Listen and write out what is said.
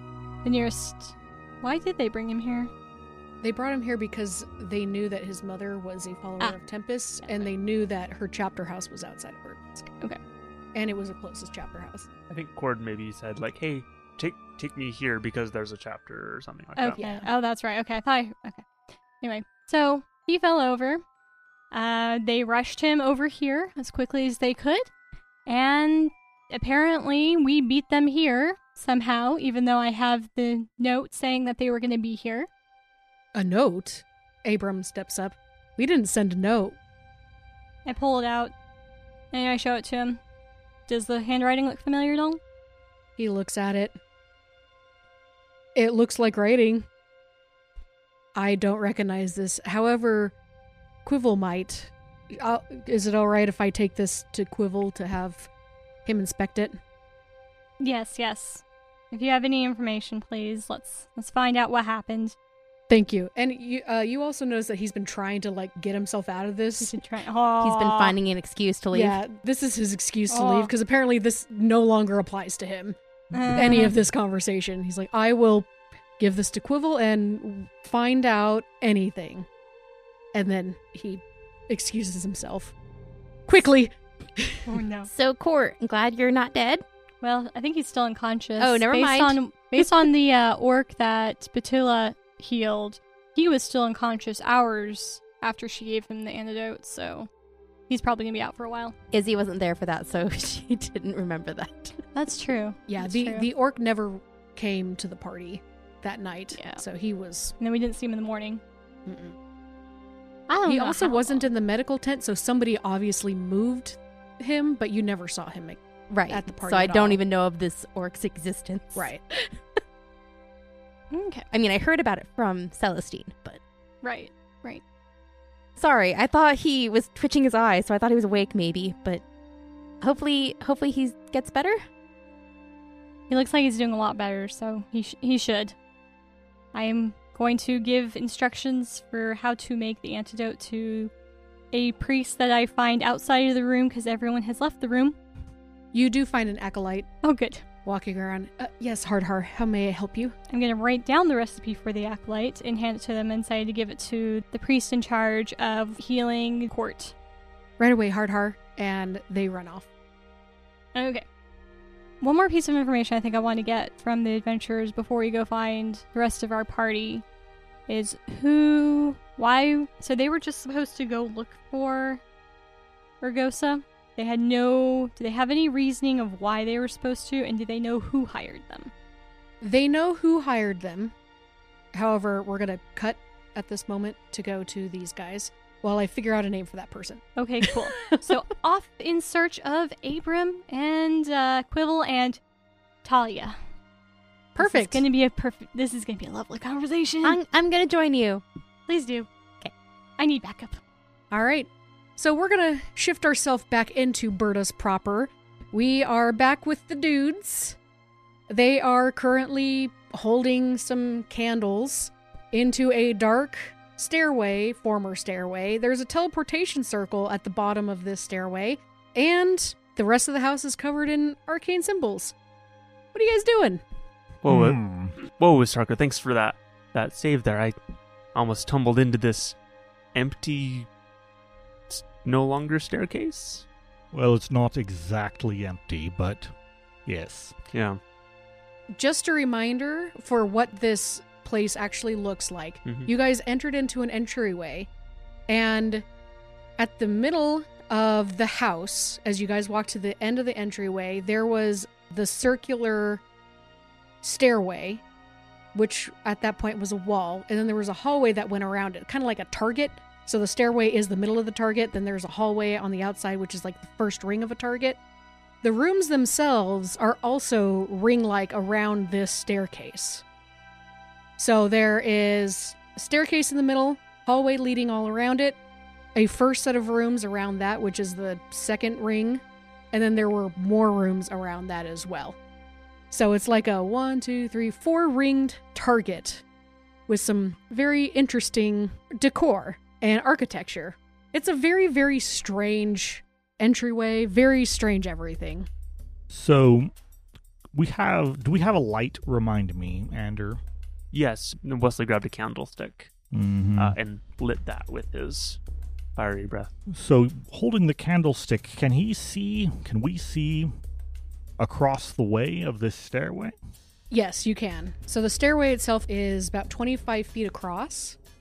the nearest why did they bring him here They brought him here because they knew that his mother was a follower Ah. of Tempest, and they knew that her chapter house was outside of Burdusk. Okay. And it was the closest chapter house. I think Cord maybe said like, "Hey, take take me here because there's a chapter or something like okay that." oh that's right okay i thought I, okay anyway so he fell over uh they rushed him over here as quickly as they could and apparently we beat them here somehow even though i have the note saying that they were going to be here A note? Abram steps up. We didn't send a note. I pull it out and I show it to him. Does the handwriting look familiar at all? He looks at it. It looks like writing. I don't recognize this. However, Quivel might. Uh, is it all right if I take this to Quivel to have him inspect it? Yes, yes. If you have any information, please let's let's find out what happened. Thank you. And you, uh, you also notice that he's been trying to like get himself out of He's this. been trying. Oh, He's been finding an excuse to leave. Yeah, this is his excuse to Aw. leave because apparently this no longer applies to him. oh. any Uh-huh. of this conversation. He's like, I will give this to Quivel and find out anything. And then he excuses himself quickly. Oh no. So, Court, I'm glad you're not dead. Well, I think he's still unconscious. Oh, never based mind. On, based on the uh, orc that Batula healed, he was still unconscious hours after she gave him the antidote. So he's probably gonna be out for a while. Izzy wasn't there for that, so she didn't remember that. That's true. Yeah, That's the true. the orc never came to the party that night. Yeah. So he was. and then we didn't see him in the morning. mm-mm. I don't He know also how. wasn't in the medical tent, so somebody obviously moved him, but you never saw him. Make- Right. At the party so I at don't all. even know of this orc's existence. right. Okay. I mean, I heard about it from Celestine, but Right. sorry, I thought he was twitching his eyes, so I thought he was awake maybe, but hopefully hopefully he gets better. He looks like he's doing a lot better, so he sh- he should. I am going to give instructions for how to make the antidote to a priest that I find outside of the room because everyone has left the room. You do find an acolyte Oh, good. walking around. Uh, yes, Hardhar, how may I help you? I'm going to write down the recipe for the acolyte and hand it to them and say to give it to the priest in charge of healing court. Right away, Hardhar. And they run off. Okay. One more piece of information I think I want to get from the adventurers before we go find the rest of our party is who, why. So they were just supposed to go look for Urgosa. They had no. Do they have any reasoning of why they were supposed to, and do they know who hired them? They know who hired them. However, we're going to cut at this moment to go to these guys. while I figure out a name for that person. Okay, cool. so off in search of Abram and uh, Quivel and Talia. Perfect. It's gonna be a perfect. This is gonna be a lovely Mm. conversation. I'm, I'm gonna join you. Please do. Okay. I need backup. All right. So we're going to shift ourselves back into Berta's proper. We are back with the dudes. They are currently holding some candles into a dark stairway, former stairway. There's a teleportation circle at the bottom of this stairway, and the rest of the house is covered in arcane symbols. What are you guys doing? Whoa, uh, Hmm. whoa, Sarker, thanks for that that save there. I almost tumbled into this empty, s- no longer staircase. Well, it's not exactly empty, but yes. Yeah. just a reminder for what this place actually looks like. Mhm. You guys entered into an entryway, and at the middle of the house, as you guys walked to the end of the entryway, there was the circular stairway, which at that point was a wall, and then there was a hallway that went around it, kind of like a target. So the stairway is the middle of the target, then there's a hallway on the outside, which is like the first ring of a target. The rooms themselves are also ring like around this staircase. So there is a staircase in the middle, hallway leading all around it, a first set of rooms around that, which is the second ring, and then there were more rooms around that as well. So it's like a one, two, three, four ringed target with some very interesting decor and architecture. It's a very, very strange entryway. Very strange everything. So we have do we have a light remind me, Ander? Yes, and Wesley grabbed a candlestick Mm-hmm. uh, and lit that with his fiery breath. so holding the candlestick, can he see can we see across the way of this stairway? Yes, you can. So the stairway itself is about 25 feet across.